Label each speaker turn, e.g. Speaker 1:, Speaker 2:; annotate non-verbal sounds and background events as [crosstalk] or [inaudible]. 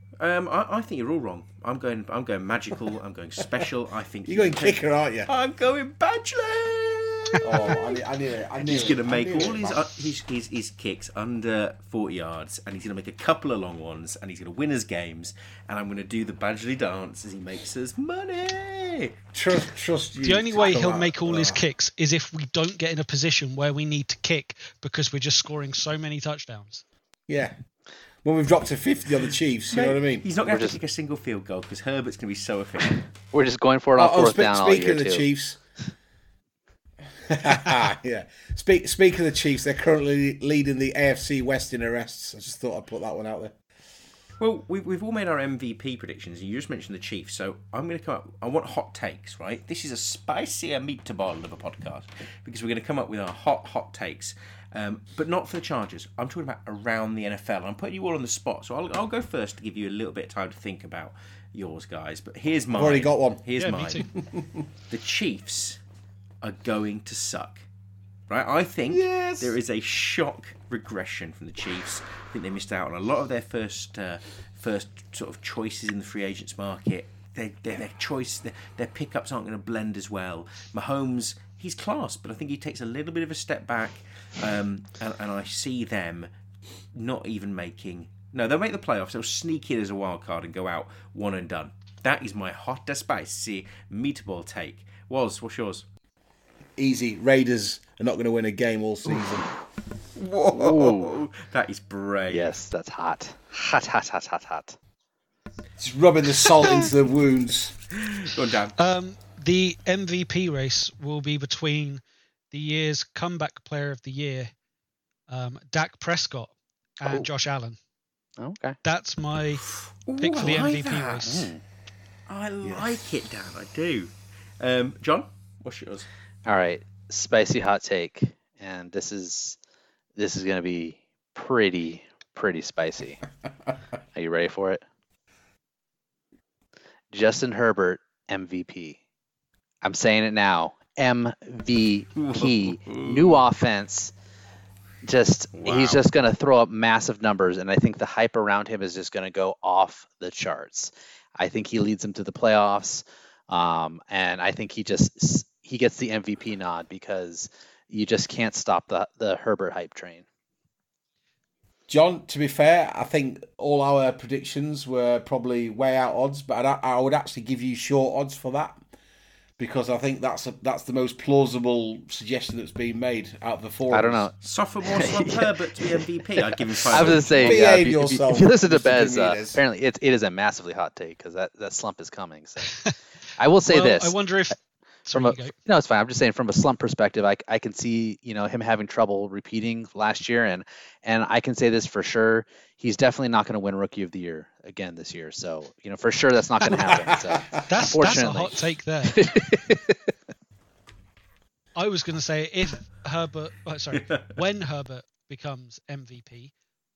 Speaker 1: Um, I, I, think you're all wrong. I'm going. I'm going magical. I'm going special. I think
Speaker 2: you're going kicker, aren't you?
Speaker 1: I'm going Badgley.
Speaker 2: oh, I knew, I knew it. I knew
Speaker 1: He's going to make all
Speaker 2: it,
Speaker 1: his, uh, his, his his kicks under 40 yards, and he's going to make a couple of long ones, and he's going to win his games, and I'm going to do the Badgley dance as he makes us money.
Speaker 2: Trust, trust you.
Speaker 3: The only way he'll
Speaker 2: on.
Speaker 3: make all his kicks is if we don't get in a position where we need to kick because we're just scoring so many touchdowns.
Speaker 2: Yeah. When we've dropped to 50 on the Chiefs, you know what I mean?
Speaker 1: He's not going to
Speaker 4: We're
Speaker 1: have to kick a single field goal because Herbert's going to be so efficient.
Speaker 4: We're just going for it on
Speaker 2: Oh, oh,
Speaker 4: fourth
Speaker 2: spe-
Speaker 4: down all
Speaker 2: speaking
Speaker 4: year
Speaker 2: of the
Speaker 4: too.
Speaker 2: Chiefs. [laughs] yeah. Speak, speaking of the Chiefs, they're currently leading the AFC West in arrests. I just thought I'd put that one out there.
Speaker 1: Well, we, we've all made our MVP predictions, and you just mentioned the Chiefs, so I'm going to come up. I want hot takes, right? This is a spicier meatball of a podcast because we're going to come up with our hot, hot takes, um, but not for the Chargers. I'm talking about around the NFL. I'm putting you all on the spot, so I'll, I'll go first to give you a little bit of time to think about yours, guys. But here's mine.
Speaker 2: I've already got one.
Speaker 1: Here's
Speaker 3: yeah, me
Speaker 1: mine.
Speaker 3: too. [laughs]
Speaker 1: The Chiefs are going to suck. Right? I think
Speaker 2: Yes.
Speaker 1: there is a shock regression from the Chiefs. I think they missed out on a lot of their first uh, first sort of choices in the free agents market. Their, their, their choice, their, their pickups aren't going to blend as well. Mahomes, he's class, but I think he takes a little bit of a step back. Um, and, and I see them not even making. No, they'll make the playoffs. They'll sneak in as a wild card and go out one and done. That is my hot, spicy meatball take. Was what's yours?
Speaker 2: Easy. Raiders are not going to win a game all season. [laughs]
Speaker 1: Whoa, that is brave.
Speaker 4: Yes, that's hot. Hot, hot, hot, hot, hot.
Speaker 2: Just rubbing the salt into the wounds.
Speaker 1: Go on, Dan.
Speaker 3: Um, the MVP race will be between the year's comeback player of the year, um, Dak Prescott, and
Speaker 4: Oh.
Speaker 3: Josh Allen.
Speaker 4: Okay.
Speaker 3: That's my pick
Speaker 1: Ooh,
Speaker 3: for the
Speaker 1: like
Speaker 3: MVP
Speaker 1: that.
Speaker 3: race.
Speaker 1: I like it, Dan. I do. Um, John, what's yours?
Speaker 4: All right. Spicy hot take, and this is this is gonna be pretty pretty spicy. [laughs] Are you ready for it? Justin Herbert MVP. I'm saying it now. MVP. [laughs] New offense. Just
Speaker 1: Wow.
Speaker 4: he's just gonna throw up massive numbers, and I think the hype around him is just gonna go off the charts. I think he leads them to the playoffs, um, and I think he just he gets the MVP nod because you just can't stop the the Herbert hype train.
Speaker 2: John, to be fair, I think all our predictions were probably way out odds, but I, I would actually give you short odds for that because I think that's a, that's the most plausible suggestion that's been made out of the four.
Speaker 4: I don't
Speaker 2: us.
Speaker 4: know.
Speaker 1: Sophomore slump Herbert to be MVP. I'd give him five.
Speaker 4: I was just saying,
Speaker 2: Behave
Speaker 4: yeah, if, you, if, you, if you listen to
Speaker 2: Mr.
Speaker 4: Bez, uh, apparently it, it is a massively hot take because that, that slump is coming. So I will say
Speaker 3: well,
Speaker 4: this
Speaker 3: I wonder if. Sorry,
Speaker 4: from a
Speaker 3: you go.
Speaker 4: no, it's fine. I'm just saying from a slump perspective, I, I can see you know him having trouble repeating last year, and and I can say this for sure, he's definitely not going to win Rookie of the Year again this year. So you know for sure that's not going to happen. So [laughs]
Speaker 3: That's that's a hot take there. [laughs] I was going to say if Herbert, oh, sorry, [laughs] when Herbert becomes MVP,